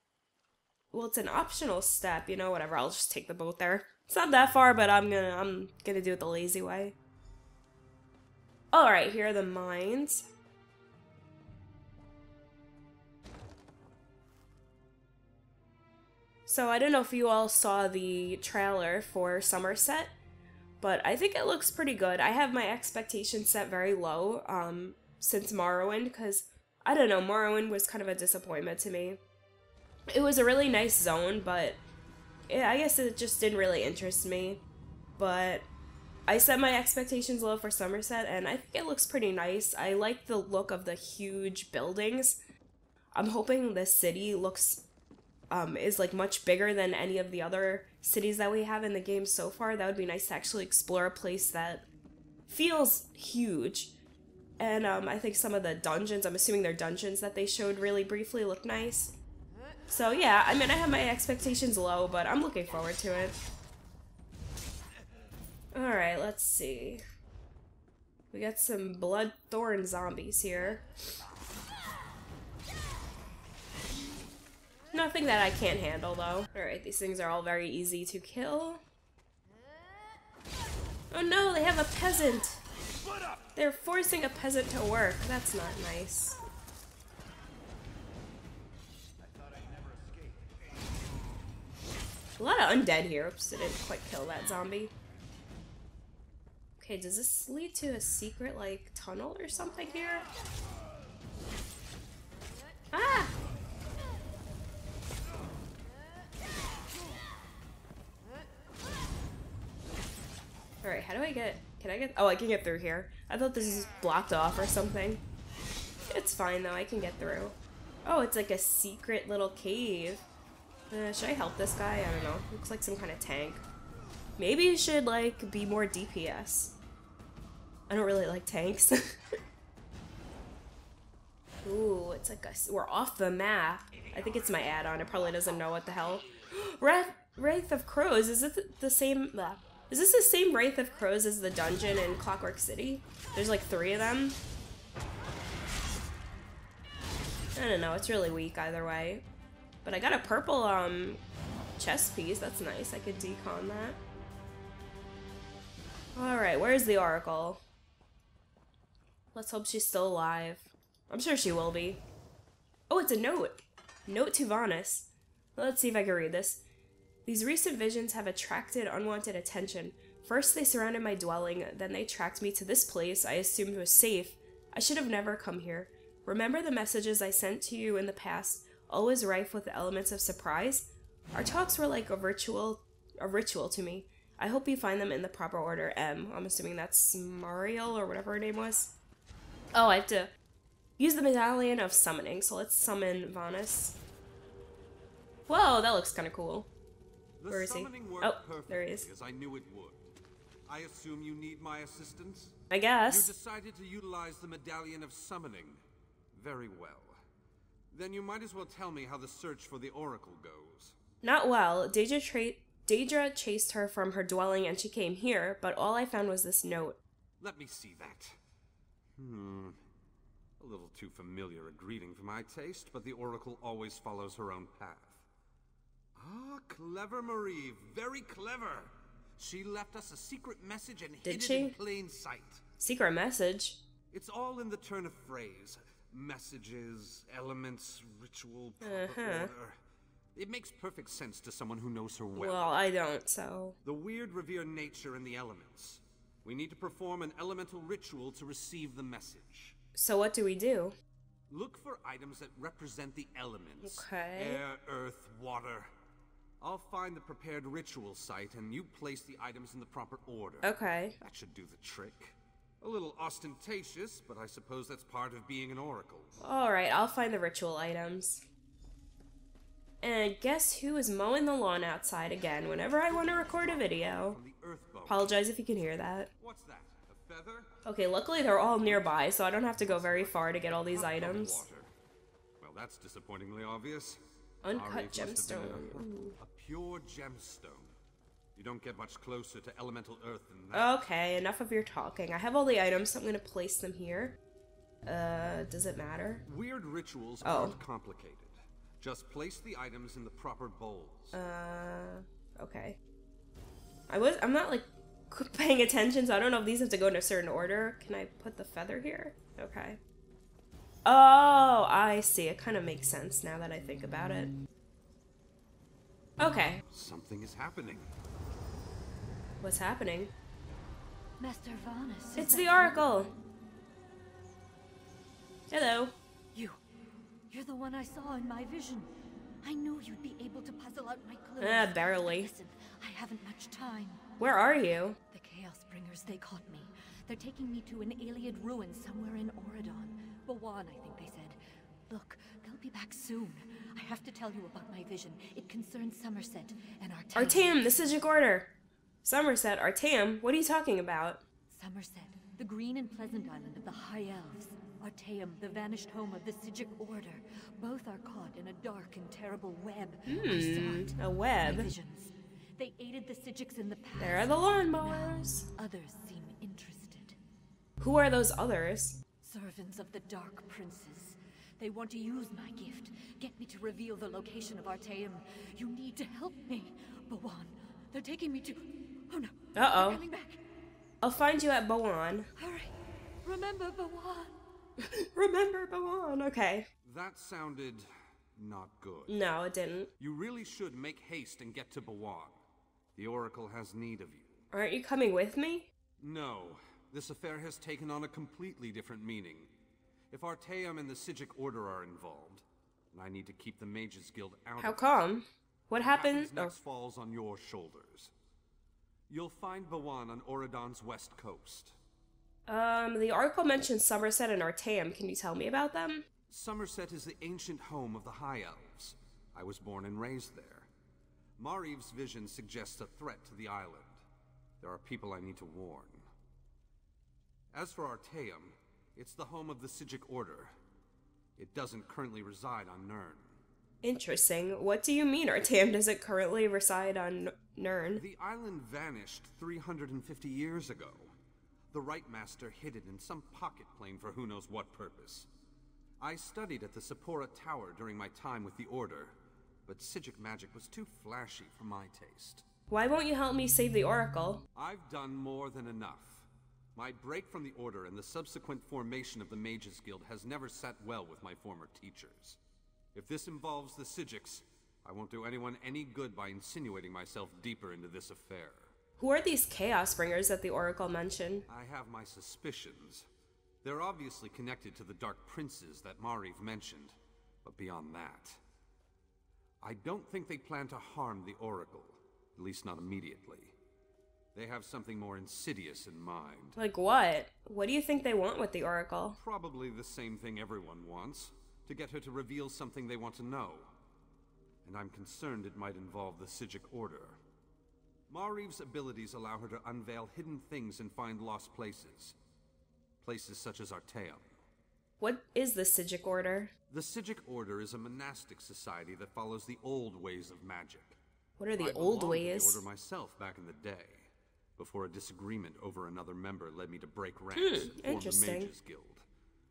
Well, it's an optional step, you know, whatever. I'll just take the boat there. It's not that far, but I'm gonna I'm gonna do it the lazy way. Alright, here are the mines. So I don't know if you all saw the trailer for Summerset, but I think it looks pretty good. I have my expectations set very low um, since Morrowind, because I don't know, Morrowind was kind of a disappointment to me. It was a really nice zone, but it, I guess it just didn't really interest me. But I set my expectations low for Summerset, and I think it looks pretty nice. I like the look of the huge buildings. I'm hoping the city looks um, is like much bigger than any of the other cities that we have in the game so far. That would be nice to actually explore a place that feels huge. And um, I think some of the dungeons, I'm assuming they're dungeons that they showed really briefly, look nice. So yeah, I mean, I have my expectations low, but I'm looking forward to it. Alright, let's see. We got some Bloodthorn zombies here. Nothing that I can't handle, though. Alright, these things are all very easy to kill. Oh no, they have a peasant! They're forcing a peasant to work. That's not nice. A lot of undead here. Oops, I didn't quite kill that zombie. Okay, does this lead to a secret, like, tunnel or something here? Ah! Alright, how do I get... Can I get... Oh, I can get through here. I thought this is blocked off or something. It's fine, though. I can get through. Oh, it's like a secret little cave. Uh, should I help this guy? I don't know. Looks like some kind of tank. Maybe you should, like, be more DPS. I don't really like tanks. Ooh, it's like a... We're off the map. I think it's my add-on. It probably doesn't know what the hell. Wrath, Wraith of Crows. Is it the same... Uh, is this the same Wraith of Crows as the dungeon in Clockwork City? There's like three of them. I don't know, it's really weak either way. But I got a purple um chest piece, that's nice. I could decon that. Alright, where's the Oracle? Let's hope she's still alive. I'm sure she will be. Oh, it's a note! Note to Vanus. Let's see if I can read this. These recent visions have attracted unwanted attention. First, they surrounded my dwelling, then they tracked me to this place I assumed was safe. I should have never come here. Remember the messages I sent to you in the past, always rife with elements of surprise? Our talks were like a ritual, a ritual to me. I hope you find them in the proper order. M. I'm assuming that's Mariel or whatever her name was. Oh, I have to use the medallion of summoning. So let's summon Vanus. Whoa, that looks kind of cool. The Where is he? Oh, there he is. as I knew it would. I assume you need my assistance? I guess. You decided to utilize the Medallion of Summoning. Very well. Then you might as well tell me how the search for the Oracle goes. Not well. Tra- Daedra chased her from her dwelling and she came here, but all I found was this note. Let me see that. Hmm. A little too familiar a greeting for my taste, but the Oracle always follows her own path. Ah, clever Marie. Very clever. She left us a secret message and Did hid she? it in plain sight. Secret message. It's all in the turn of phrase. Messages, elements, ritual, proper Uh-huh. order. It makes perfect sense to someone who knows her well. Well, I don't, so. The weird revere nature and the elements. We need to perform an elemental ritual to receive the message. So what do we do? Look for items that represent the elements. Okay. Air, earth, water. I'll find the prepared ritual site and you place the items in the proper order. Okay. That should do the trick. A little ostentatious, but I suppose that's part of being an oracle. Alright, I'll find the ritual items. And guess who is mowing the lawn outside again whenever I want to record a video? From the earthbone. Apologize if you can hear that. What's that? A feather? Okay, luckily they're all nearby, so I don't have to go very far to get all these items. water. Well, that's disappointingly obvious. Uncut Ari must have been gemstone. A, a pure gemstone. You don't get much closer to elemental earth than that. Okay, enough of your talking. I have all the items, so I'm gonna place them here. Uh, does it matter? Weird rituals Oh. aren't complicated. Just place the items in the proper bowls. Uh, okay. I was, I'm not like paying attention, so I don't know if these have to go in a certain order. Can I put the feather here? Okay. Oh, I see. It kind of makes sense now that I think about it. Okay. Something is happening. What's happening? Master Vanus. It's the Oracle. Hello. You. You're the one I saw in my vision. I knew you'd be able to puzzle out my clues. Ah, barely. Listen, I haven't much time. Where are you? The Chaos Bringers, they caught me. They're taking me to an Ayleid ruin somewhere in Auridon. Bewan, I think they said. Look, they'll be back soon. I have to tell you about my vision. It concerns Summerset and Artaeum. this is your Order. Summerset, Artaeum, what are you talking about? Summerset, the green and pleasant island of the High Elves. Artaeum, the vanished home of the Psijic Order. Both are caught in a dark and terrible web. Hmm, it. A web. visions. They aided the Psijics in the past. There are the lawnmowers. Others seem interested. Who are those others? Servants of the Dark Princes. They want to use my gift, get me to reveal the location of Artaeum. You need to help me. Bewan, they're taking me to. Oh no. Uh-oh. They're coming back. I'll find you at Bewan. Hurry. Remember Bewan. Remember Bewan, okay. That sounded not good. No, it didn't. You really should make haste and get to Bewan. The Oracle has need of you. Aren't you coming with me? No, this affair has taken on a completely different meaning. If Artaeum and the Psijic Order are involved, and I need to keep the Mages Guild out How come? What happens Oh, next falls on your shoulders. You'll find Bewan on Auridon's west coast. Um, the article mentions Summerset and Artaeum. Can you tell me about them? Summerset is the ancient home of the High Elves. I was born and raised there. Mariv's vision suggests a threat to the island. There are people I need to warn. As for Artaeum, it's the home of the Psijic Order. It doesn't currently reside on Nirn. Interesting. What do you mean Artaeum doesn't currently reside on Nirn? The island vanished 350 years ago. The Rite-Master hid it in some pocket plane for who knows what purpose. I studied at the Ceporah Tower during my time with the Order, but Psijic magic was too flashy for my taste. Why won't you help me save the Oracle? I've done more than enough. My break from the Order and the subsequent formation of the Mages Guild has never sat well with my former teachers. If this involves the Psijics, I won't do anyone any good by insinuating myself deeper into this affair. Who are these Chaos Bringers that the Oracle mentioned? I have my suspicions. They're obviously connected to the Dark Princes that Mariv mentioned, but beyond that. I don't think they plan to harm the Oracle, at least not immediately. They have something more insidious in mind. Like what? What do you think they want with the Oracle? Probably the same thing everyone wants to get her to reveal something they want to know. And I'm concerned it might involve the Psijic Order. Mariv's abilities allow her to unveil hidden things and find lost places. Places such as Artaeum. What is the Psijic Order? The Psijic Order is a monastic society that follows the old ways of magic. What are the I old belonged to ways? the Order myself back in the day, before a disagreement over another member led me to break ranks and form the Hmm. Mages Guild.